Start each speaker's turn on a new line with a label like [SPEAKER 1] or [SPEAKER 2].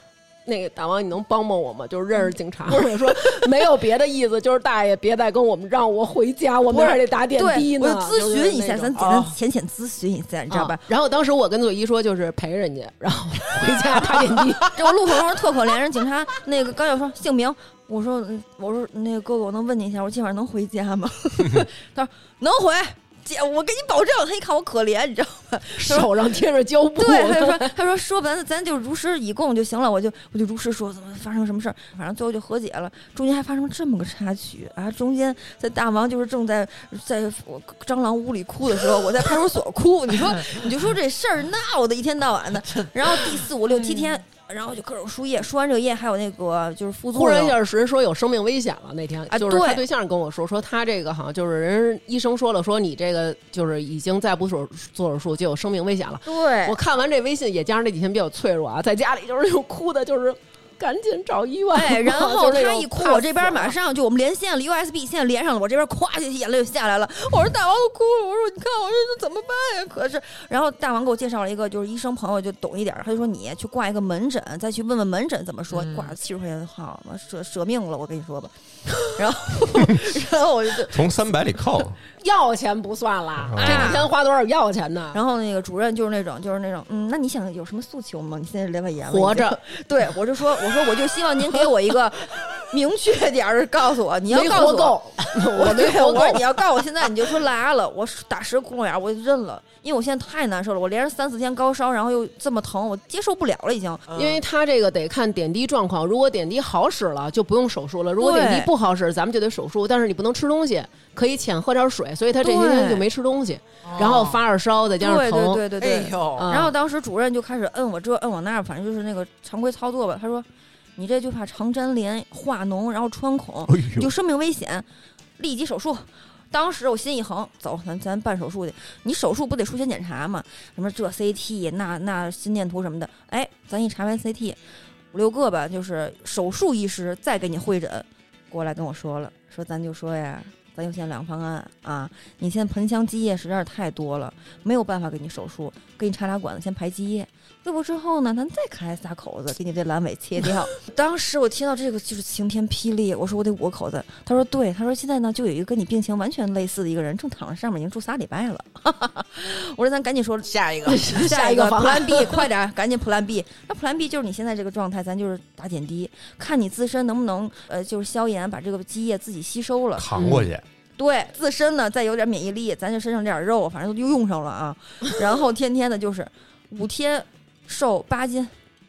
[SPEAKER 1] 那个大王，你能帮帮我吗？就是认识警察。我说没有别的意思，就是大爷别再跟我们让我回家，我
[SPEAKER 2] 不
[SPEAKER 1] 们
[SPEAKER 2] 是
[SPEAKER 1] 还得打点滴
[SPEAKER 2] 对，我
[SPEAKER 1] 呢。
[SPEAKER 2] 就咨询一下，
[SPEAKER 1] 就是那
[SPEAKER 2] 咱
[SPEAKER 1] 种
[SPEAKER 2] 简
[SPEAKER 3] 啊
[SPEAKER 2] 单浅浅咨询一下，你知道吧
[SPEAKER 1] 啊？然后当时我跟左一说，就是陪人家，然后回家打点 滴。
[SPEAKER 2] 这我录口供时特可怜，人警察那个刚要说姓名，我说嗯我说那个哥哥，我能问你一下，我今晚能回家吗？ 他说能回，姐，我给你保证。他一看我可怜，你知道吗？
[SPEAKER 1] 手上贴着胶布，
[SPEAKER 2] 对，他就 说他说说吧咱咱就如实以供就行了，我就我就如实说怎么发生什么事儿，反正最后就和解了。中间还发生了这么个插曲啊，中间在大王就是正在在我蟑螂屋里哭的时候，我在派出所哭，你 说你就说这事儿闹的一天到晚的，然后第四五六
[SPEAKER 1] 嗯
[SPEAKER 2] 七天。然后就各种输液，输完这个液还有那个就是副
[SPEAKER 1] 忽
[SPEAKER 2] 作
[SPEAKER 1] 然一
[SPEAKER 2] 用，
[SPEAKER 1] 下人说有生命危险了。那天
[SPEAKER 2] 啊
[SPEAKER 1] 就是他
[SPEAKER 2] 对
[SPEAKER 1] 对象跟我说，说他这个好像就是人医生说了，说你这个就是已经再不手做手术就有生命危险了。
[SPEAKER 2] 对
[SPEAKER 1] 我，看完这微信，也加上这几天比较脆弱啊，在家里就是又哭的，就是赶紧找医 院吧。
[SPEAKER 2] 哎，然后
[SPEAKER 1] 就是那
[SPEAKER 2] 他
[SPEAKER 1] 种
[SPEAKER 2] 一哭
[SPEAKER 1] 怕，死
[SPEAKER 2] 我这边
[SPEAKER 1] 了
[SPEAKER 2] 马上就我们连线了 USB 线连上了，我这边咵就眼泪就下来了。我说大王都哭了，我说你看我这怎么办呀？可是，然后大王给我介绍了一个就是医生朋友，就懂一点儿，他就说你去挂一个门诊，再去问问门诊怎么说，
[SPEAKER 3] 嗯
[SPEAKER 2] 挂了七十块钱好嘛，舍舍命了，我跟你说吧。然后，然后我就。
[SPEAKER 4] 从三百里扣，
[SPEAKER 1] 药钱不算啦，
[SPEAKER 4] 啊
[SPEAKER 1] 这几天花多少药钱呢？
[SPEAKER 2] 然后那个主任就是那种，就是那种，嗯，那你想有什么诉求吗？你现在阑尾炎了，
[SPEAKER 1] 活着
[SPEAKER 2] 已经。对，我就说，我说我就希望您给我一个明确点儿，告诉我，你要
[SPEAKER 1] 没
[SPEAKER 2] 告诉
[SPEAKER 1] 活
[SPEAKER 2] 我，
[SPEAKER 1] 够，我没
[SPEAKER 2] 对，
[SPEAKER 1] 活
[SPEAKER 2] 我 说
[SPEAKER 1] 够
[SPEAKER 2] 你。要告我现在，你就说来了，我打十个窟窿眼儿，我就认了，因为我现在太难受了，我连着三四天高烧，然后又这么疼，我接受不了了已经。
[SPEAKER 3] 嗯
[SPEAKER 1] 因为他这个得看点滴状况，如果点滴好使了就不用手术了，如果
[SPEAKER 2] 对
[SPEAKER 1] 点滴不好使，咱们就得手术。但是你不能吃东西，可以浅喝点水，所以他这些天
[SPEAKER 2] 对
[SPEAKER 1] 就没吃东西，然后发着烧，再加上
[SPEAKER 2] 对
[SPEAKER 1] 疼，
[SPEAKER 2] 对对对
[SPEAKER 3] 哦哎
[SPEAKER 2] 对。
[SPEAKER 3] 呦，
[SPEAKER 1] 啊
[SPEAKER 2] 然后当时主任就开始摁我这摁我那，反正就是那个常规操作吧。他说：“你这就怕肠粘连、化脓，然后穿孔，
[SPEAKER 4] 哎
[SPEAKER 2] 你就
[SPEAKER 4] 呦，
[SPEAKER 2] 生命危险，立即手术。当时我心一横，走，咱咱办手术去。你手术不得术前检查吗？什么这 CT 那那心电图什么的。哎，咱一查完 CT，五六个吧，就是手术医师再给你会诊，过来跟我说了，说咱就说呀，咱就现两方案啊，你现在盆腔积液实在是太多了，没有办法给你手术，给你插俩管子先排积液，恢复之后呢，咱再开仨口子，给你这阑尾切掉。当时我听到这个就是晴天霹雳，我说我得五个口子，他说对，他说现在呢就有一个跟你病情完全类似的一个人正躺在上面，已经住仨礼拜 了。我说咱赶紧说
[SPEAKER 3] 下
[SPEAKER 1] 哦
[SPEAKER 3] 一个
[SPEAKER 2] 下一 个
[SPEAKER 1] 方案
[SPEAKER 2] Plan B，快点儿，赶紧 Plan B。那 Plan B 就是你现在这个状态，咱就是打点滴，看你自身能不能呃，就是消炎，把这个积液自己吸收了。
[SPEAKER 4] 扛过去，
[SPEAKER 2] 对自身呢，再有点免疫力，咱就身上这点肉，反正都用上了啊。然后天天的就是五天瘦八斤，